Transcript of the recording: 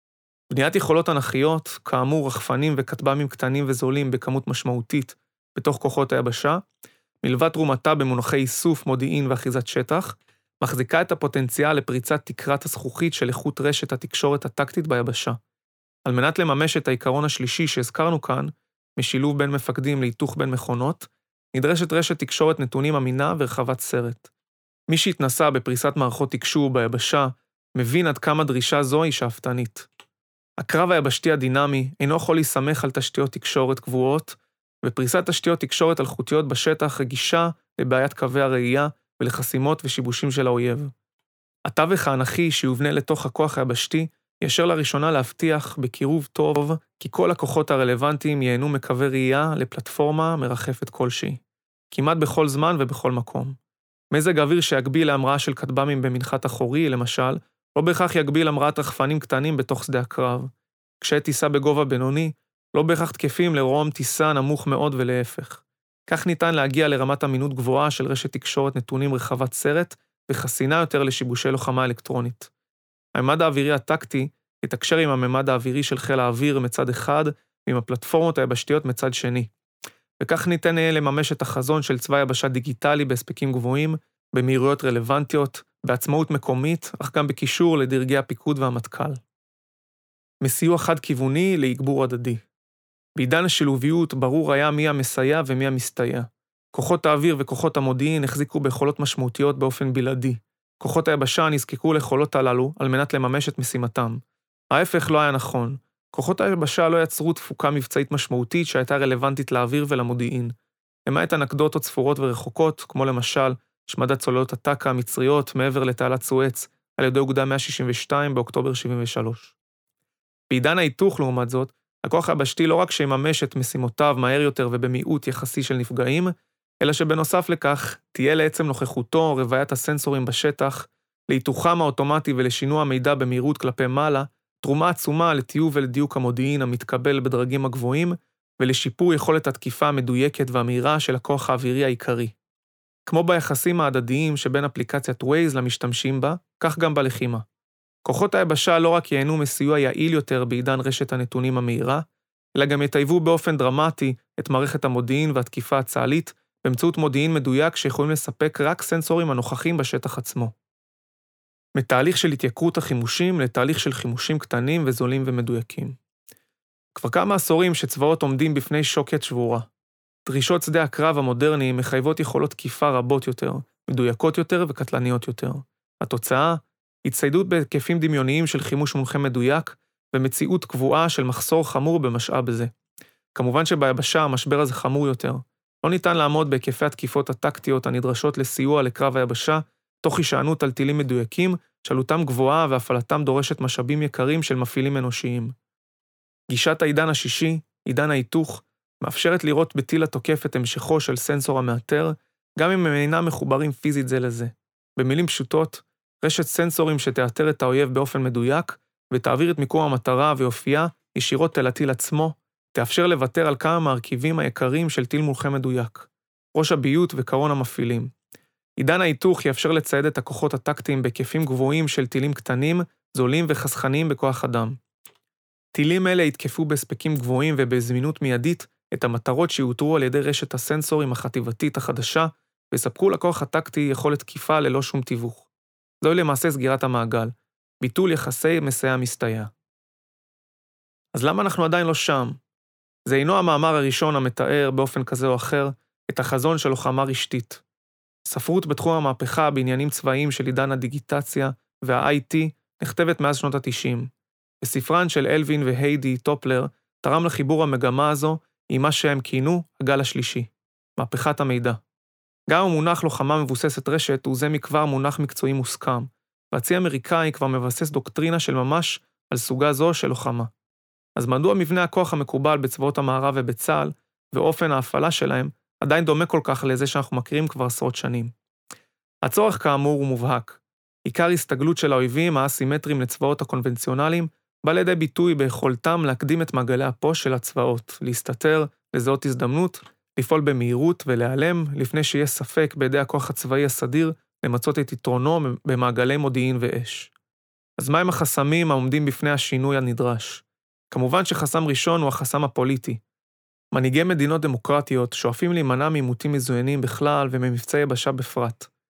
בניית יכולות אנכיות, כאמור רחפנים וכטב"מים קטנים וזולים בכמות משמעותית בתוך כוחות היבשה, מלבד תרומתה במונחי איסוף, מודיעין ואחיזת שטח, מחזיקה את הפוטנציאל לפריצת תקרת הזכוכית של איכות רשת התקשורת הטקטית ביבשה. על מנת לממש את העיקרון השלישי שהזכרנו כאן, משילוב בין מפקדים להיתוך בין מכונות, נדרשת רשת תקשורת נתונים אמינה ורחבת סרט. מי שהתנסה בפריסת מערכות תקשור ביבשה, מבין עד כמה דרישה זו היא שאפתנית. הקרב היבשתי הדינמי אינו יכול להסתמך על תשתיות תקשורת קבועות, ופריסת תשתיות תקשורת אלחוטיות בשטח רגישה לבעיית קווי הראייה ולחסימות ושיבושים של האויב. התווך האנכי שיובנה לתוך הכוח היבשתי, יאשר לראשונה להבטיח בקירוב טוב כי כל הכוחות הרלוונטיים ייהנו מקווי ראייה לפלטפורמה מרחפת כלשהי. כמעט בכל זמן ובכל מקום. מזג אוויר שיגביל להמראה של כטב"מים במנחת אחורי, למשל, לא בהכרח יגביל המראת רחפנים קטנים בתוך שדה הקרב. קשיי טיסה בגובה בינוני, לא בהכרח תקפים לרום טיסה נמוך מאוד ולהפך. כך ניתן להגיע לרמת אמינות גבוהה של רשת תקשורת נתונים רחבת סרט וחסינה יותר לשיבושי לוחמה אלקטרונית. הממד האווירי הטקטי יתקשר עם הממד האווירי של חיל האוויר מצד אחד ועם הפלטפורמות היבשתיות מצד שני. וכך ניתן יהיה לממש את החזון של צבא יבשה דיגיטלי בהספקים גבוהים, במהירויות רלוונטיות, בעצמאות מקומית, אך גם בקישור לדרגי הפיקוד והמטכ"ל. מסיוע חד-כיווני לאגבור הדדי. בעידן השילוביות ברור היה מי המסייע ומי המסתייע. כוחות האוויר וכוחות המודיעין החזיקו ביכולות משמעותיות באופן בלעדי. כוחות היבשה נזקקו ליכולות הללו על מנת לממש את משימתם. ההפך לא היה נכון. כוחות היבשה לא יצרו תפוקה מבצעית משמעותית שהייתה רלוונטית לאוויר ולמודיעין. למעט אנקדוטות ספורות ורחוקות, כמו למשל השמדת צוללות הטקה המצריות מעבר לתעלת סואץ על ידי אוגדה 162 באוקטובר 73. בעידן ההיתוך, לעומת זאת, הכוח היבשתי לא רק שיממש את משימותיו מהר יותר ובמיעוט יחסי של נפגעים, אלא שבנוסף לכך, תהיה לעצם נוכחותו רוויית הסנסורים בשטח, להיתוחם האוטומטי ולשינוע מידע במהירות כלפי מעלה, תרומה עצומה לטיוב ולדיוק המודיעין המתקבל בדרגים הגבוהים, ולשיפור יכולת התקיפה המדויקת והמהירה של הכוח האווירי העיקרי. כמו ביחסים ההדדיים שבין אפליקציית Waze למשתמשים בה, כך גם בלחימה. כוחות היבשה לא רק ייהנו מסיוע יעיל יותר בעידן רשת הנתונים המהירה, אלא גם יטייבו באופן דרמטי את מערכת המודיעין והתקיפה הצה"לית באמצעות מודיעין מדויק שיכולים לספק רק סנסורים הנוכחים בשטח עצמו. מתהליך של התייקרות החימושים לתהליך של חימושים קטנים וזולים ומדויקים. כבר כמה עשורים שצבאות עומדים בפני שוקת שבורה. דרישות שדה הקרב המודרניים מחייבות יכולות תקיפה רבות יותר, מדויקות יותר וקטלניות יותר. התוצאה, הצטיידות בהיקפים דמיוניים של חימוש מונחה מדויק, ומציאות קבועה של מחסור חמור במשאב זה. כמובן שביבשה המשבר הזה חמור יותר. לא ניתן לעמוד בהיקפי התקיפות הטקטיות הנדרשות לסיוע לקרב היבשה, תוך הישענות על טילים מדויקים, שעלותם גבוהה והפעלתם דורשת משאבים יקרים של מפעילים אנושיים. גישת העידן השישי, עידן ההיתוך, מאפשרת לראות בטיל התוקף את המשכו של סנסור המאתר, גם אם הם אינם מחוברים פיזית זה לזה. במילים פשוטות, רשת סנסורים שתאתר את האויב באופן מדויק, ותעביר את מיקום המטרה ויופייה ישירות אל הטיל עצמו, תאפשר לוותר על כמה מהרכיבים היקרים של טיל מולכם מדויק, ראש הביוט וקרון המפעילים. עידן ההיתוך יאפשר לצייד את הכוחות הטקטיים בהיקפים גבוהים של טילים קטנים, זולים וחסכניים בכוח אדם. טילים אלה יתקפו בהספקים גבוהים ובזמינות מיידית את המטרות שיותרו על ידי רשת הסנסורים החטיבתית החדשה, ויספקו לכוח הטקטי יכולת תקיפה ללא שום תיווך. זוהי למעשה סגירת המעגל, ביטול יחסי מסייע-מסתייע. אז למה אנחנו עדיין לא שם? זה אינו המאמר הראשון המתאר, באופן כזה או אחר, את החזון של לוחמה רשתית. ספרות בתחום המהפכה בעניינים צבאיים של עידן הדיגיטציה וה-IT נכתבת מאז שנות ה-90. בספרן של אלווין והיידי טופלר תרם לחיבור המגמה הזו עם מה שהם כינו הגל השלישי, מהפכת המידע. גם המונח לוחמה מבוססת רשת הוא זה מכבר מונח מקצועי מוסכם, והצי האמריקאי כבר מבסס דוקטרינה של ממש על סוגה זו של לוחמה. אז מדוע מבנה הכוח המקובל בצבאות המערב ובצה"ל, ואופן ההפעלה שלהם, עדיין דומה כל כך לזה שאנחנו מכירים כבר עשרות שנים? הצורך כאמור הוא מובהק. עיקר הסתגלות של האויבים האסימטריים לצבאות הקונבנציונליים בא לידי ביטוי ביכולתם להקדים את מעגלי הפוש של הצבאות, להסתתר, לזהות הזדמנות, לפעול במהירות ולהיעלם, לפני שיהיה ספק בידי הכוח הצבאי הסדיר למצות את יתרונו במעגלי מודיעין ואש. אז מהם החסמים העומדים בפני השינוי הנדרש? כמובן שחסם ראשון הוא החסם הפוליטי. מנהיגי מדינות דמוקרטיות שואפים להימנע מעימותים מזוינים בכלל וממבצעי יבשה בפרט.